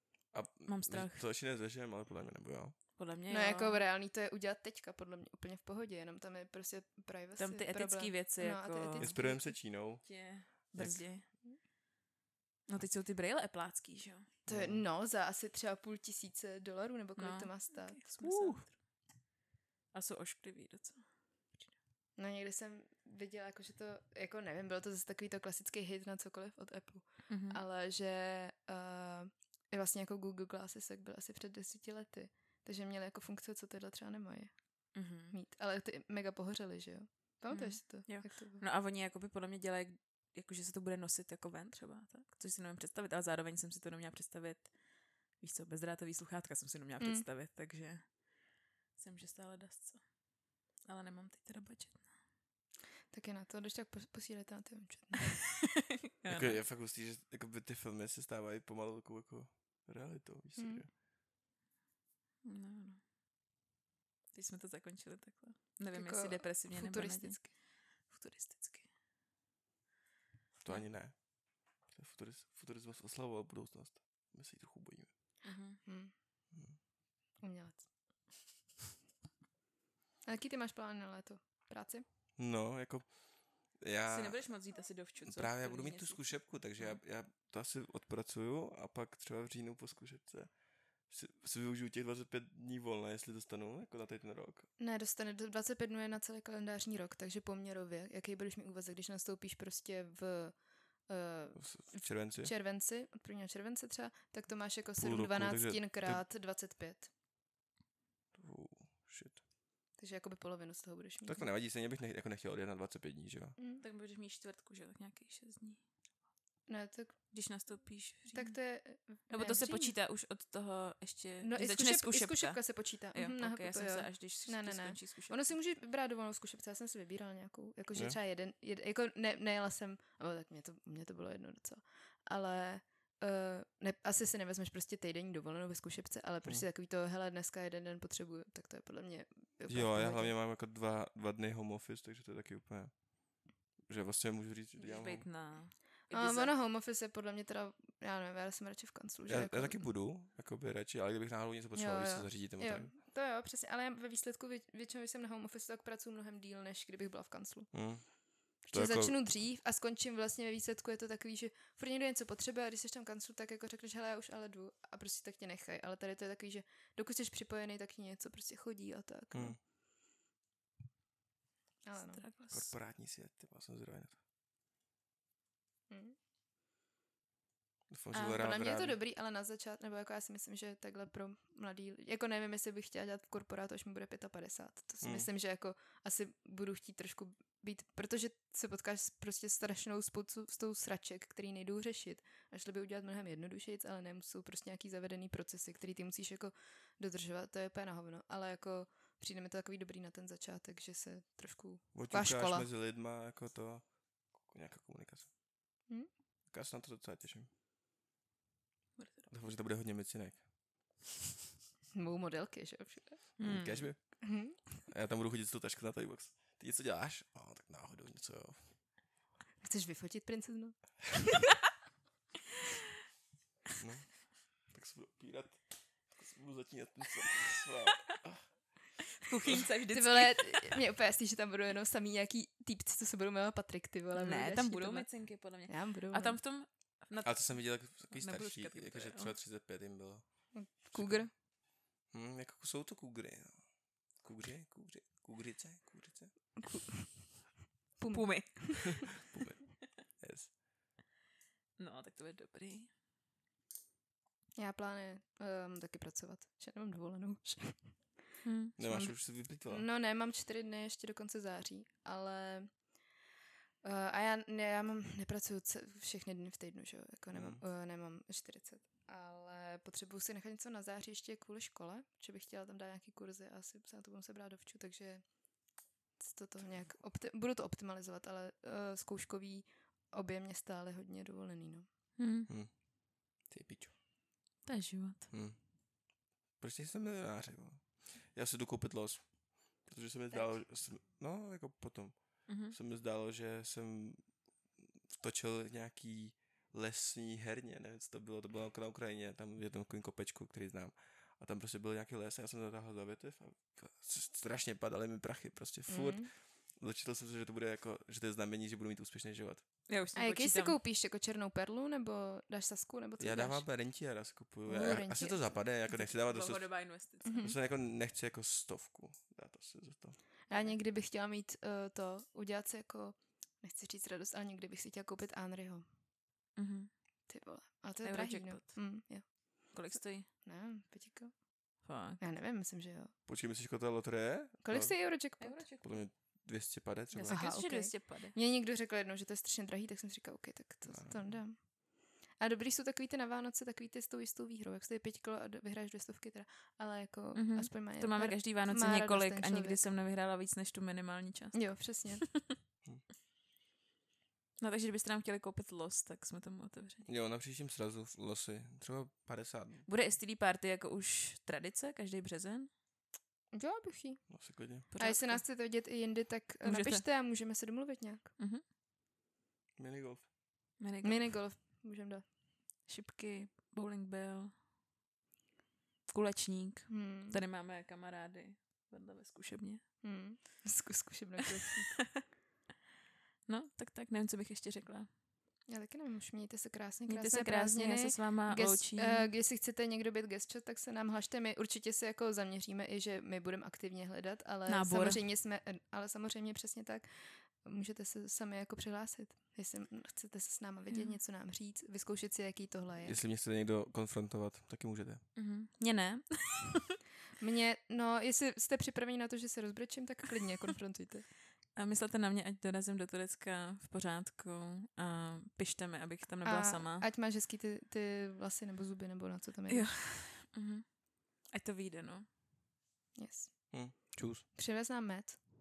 A Mám strach. To ještě nezveřejím, ale podle mě nebo jo. Podle mě no jo. jako reálný to je udělat teďka, podle mě úplně v pohodě, jenom tam je prostě privacy Tam ty etické problém. věci No a ty jako... etický- Inspirujeme se Čínou. Tě brzdí. prostě No teď jsou ty brýle eplácký, že jo? To je, no, za asi třeba půl tisíce dolarů, nebo kolik No. to má stát. Uh. A jsou ošklivý docela. No někde jsem viděla, jako, že to, jako nevím, bylo to zase takový to klasický hit na cokoliv od Apple, Mhm. ale že uh, je vlastně jako Google Glasses, jak byl asi před desíti lety, takže měli jako funkce, co tyhle třeba nemají Mhm. mít. Ale ty mega pohořely, že jo? Pamatuješ Mhm. si to? Jo. Jak to bylo? No a oni jakoby podle mě dělají, jako že se to bude nosit jako ven třeba, tak? což si nemůžu představit, ale zároveň jsem si to neměla představit, víš co, bezdrátový sluchátka jsem si neměla Mm. mm. představit, takže jsem, že stále dasce. Ale nemám teď teda budget. Tak je na to, když tak pos- posílejte na ty účet. Jako je fakt hustý, že jako by ty filmy se stávají pomalu takovou jako realitou, víš co, Mm. Hmm. že? No, no. Teď jsme to zakončili takhle. Nevím, Jako jako jestli depresivně nebo nadějně. Futuristicky. Futuristicky. To ani ne. To je Futuris, futurismus oslavoval budoucnost. My se jí trochu bojíme. Mhm. Hmm. Mhm. Umělec. A jaký ty máš plány na léto? Práci? No, jako Asi já nebudeš moc jít asi do vču, co? právě já budu První mít tu měsíc. zkušebku, takže já, No. já to asi odpracuju a pak třeba v říjnu po zkušebce si, si využiju těch 25 dní volna, jestli dostanu, jako na teď ten rok. Ne, dostane do 25 dnů je na celý kalendářní rok, takže poměrově. Jaký budeš mít úvazek, když nastoupíš prostě v eh, V, v červenci. v červenci, od 1. července třeba, tak to máš jako roku, 7 dvanáctin takže ty- krát 25. Oh, shit. Takže jakoby polovinu z toho budeš mít. Tak to nevadí, stejně bych nech, jako nechtěl odjet na 25 dní, že jo? Mm, Tak budeš mít čtvrtku, že jo, tak nějakých šest dní. ne, tak, Když nastoupíš v tak říjnu. to je... Nebo ne, to v se říjnu. počítá už od toho ještě, No no, i když začne zkušebka, i zkušebka. zkušebka se počítá. Jo, Mhm, mm, na okay, já HPP, jsem jo. se až když Ne, ne, ne, ne, ne. skončí zkušebka. Ono si může brát dovolenou zkušebce, já jsem si vybírala nějakou, jakože Jo. třeba jeden, jed, jako ne, nejela jsem, ale tak mě to, mě to bylo jedno docela, ale uh, ne, asi si nevezmeš prostě týdenní dovolenou ve zkušebce, ale prostě Hmm. takový to, hele, dneska jeden den potřebuju, tak to je podle mě úplně v Jo, já pohodě. hlavně mám jako dva, dva dny home office, takže to je taky úplně... Že vlastně můžu říct, že Můžeš dělám být home. na... A Ibize. ono home office je podle mě teda, já nevím, já jsem radši v kanclu, že Já, jako, já, taky budu, jako by radši, ale kdybych náhodou něco potřeboval, víš, jo. co zařídit nebo Jo. tak. To jo, přesně, ale já ve výsledku vě, většinou, když jsem na home office, tak pracuji mnohem díl, než kdybych byla v kanclu. Mm. Že jako... jako- začnu dřív a skončím vlastně ve výsledku, je to takový, že furt někdo něco potřebuje a když jsi tam kanclu, tak jako řekneš, hele, já už ale jdu a prostě tak tě nechaj. Ale tady to je takový, že dokud jsi připojený, tak ti něco prostě chodí a tak. Mm. Mm. prostě Ale no. Stragos. Korporátní svět, ty vole, jsem zrovna na to. Mm. Doufám, že A Lorá podle mě je to vrátí. dobrý, ale na začátku, nebo jako já si myslím, že takhle pro mladý, jako nevím, jestli bych chtěla dělat v korporátu, až mi bude 55. To si Mm. mm. myslím, že jako asi budu chtít trošku být, protože se potkáš s prostě strašnou spoustu s tou sraček, který nejdou řešit. A šli by udělat mnohem jednodušeji, ale nemusou prostě nějaký zavedený procesy, který ty musíš jako dodržovat, to je úplně na hovno. Ale jako přijde mi to takový dobrý na ten začátek, že se trošku Oťukáš škola. mezi lidma, jako to, jako nějaká komunikace. Hm? Jako tak já se na to docela těším. Bude to dobré. Doufám, že to bude hodně micinek. Mou modelky, že jo, všude. Hmm. Hmm. by? Mhm. A já tam budu chodit s tou taškou na Toybox. Ty něco děláš? No, tak náhodou něco, jo. Chceš vyfotit princeznu? No. Tak se budu opírat. Tak se budu zatínat něco. V kuchyňce vždycky. Ty vole, mě úplně jasný, že tam budou jenom samý nějaký týpci, co se budou jmenovat Patrik, ty vole. ne, vůbec, tam že budou tohle- micinky, podle mě. Tam budou. A tam v tom, na Ale to jsem viděl jako takový Nebudu starší, říkat, kdo to jakože je, no. třeba 35 jim bylo. Kugr. Hm, jako jsou to kugry, no. Kugři, kugři, kugřice, kugřice. pumy. Yes. No, tak to bude dobrý. Já plánuji um, taky pracovat, že nemám dovolenou. už. Hmm. Nemáš, Mám- už se vyplýtvala. No ne, mám čtyři dny ještě do konce září, ale... Uh, a já, ne, já mám, nepracuju ce- všechny dny v týdnu, že jo, jako nemám, Mm. uh, nemám 40. Ale potřebuju si nechat něco na září ještě kvůli škole, že bych chtěla tam dát nějaký kurzy a asi se na to budu se brát dovču, takže si to toho nějak opti- budu to optimalizovat, ale uh, zkouškový objem mě stále hodně dovolený, no. Hmm. Ty pičo. To je život. Hm. Proč nejsem milionář? Jako? Já si jdu koupit los. Protože se mi zdálo, že jsem, no jako potom, Mhm. se mi zdálo, že jsem točil nějaký lesní herně, nevím, co to bylo, to bylo na Ukrajině, tam je tam takový kopečku, který znám. A tam prostě byl nějaký les a já jsem zatáhl za větev a strašně padaly mi prachy, prostě furt. Mm. Mm. Dočetl jsem se, že to bude jako, že to je znamení, že budu mít úspěšný život. Já už s tím A jaký si počítám. koupíš, jako černou perlu, nebo dáš sasku, nebo co Já dáš? dávám rentier, já si kupuju. Uh, Já, asi rentier. to zapadne, jako nechci dávat dost. Dlouhodobá investice. Mhm. Prostě jako nechci jako stovku dát asi za to. Já někdy bych chtěla mít uh, to, udělat si jako, nechci říct radost, ale někdy bych si chtěla koupit Anryho. Mhm. Ty vole. A to je Euro drahý, no. jackpot. Mm, jo. Kolik stojí? Ne, pětiko. Fakt. Já nevím, myslím, že jo. Počkej, myslíš, jako ta loterie? Kolik No, stojí Eurojackpot? Euro? Euroček. Podle mě 200 pade třeba. Já Aha, jsem myslím, že okej. 200 pade. Mně někdo řekl jednou, že to je strašně drahý, tak jsem si říkal, OK, tak to, Ano. No. to tam dám. A dobrý jsou takový ty na Vánoce, takový ty s tou jistou výhrou, jak stojí pět kilo a do- vyhráš dvě stovky teda, ale jako Mhm. mm-hmm. aspoň má To máme každý Vánoce má radost několik ten a nikdy člověk. jsem nevyhrála víc než tu minimální část. Jo, přesně. No takže kdybyste nám chtěli koupit los, tak jsme tomu otevřeni. Jo, na příštím srazu v losy. Třeba 50. Bude STD party jako už tradice, každý březen? Dělala bych jí. No Asi klidně. A jestli nás chcete vidět i jindy, tak eh, Můžete. napište a můžeme se domluvit nějak. Minigolf. Amerika, Minigolf můžeme dát. šipky, bowling bell, kulečník. Hmm. Tady máme kamarády vedle ve zkušebně. Hmm. Zku, zkuším na No, tak tak, nevím, co bych ještě řekla. Já taky nevím, už mějte se krásně, krásné Mějte se krásně, já se s váma Ges, loučím. uh, jestli chcete někdo být guest tak se nám hlašte. My určitě se jako zaměříme i, že my budeme aktivně hledat, ale Nábor. samozřejmě jsme, eh, ale samozřejmě přesně tak. Můžete se sami jako přihlásit, jestli m- chcete se s náma vidět, Jo. něco nám říct, vyzkoušet si, jaký tohle je. Jestli mě chcete někdo konfrontovat, taky můžete. Mhm. Mně ne. Mě, no, jestli jste připraveni na to, že se rozbrečím, tak klidně konfrontujte. A myslete na mě, ať dorazím do Turecka v pořádku a pište mi, abych tam nebyla a, sama. Ať máš hezký ty, ty vlasy nebo zuby, nebo na co tam je. Jo. Mhm. Ať to vyjde, no. Yes. Čus. Přivez nám med.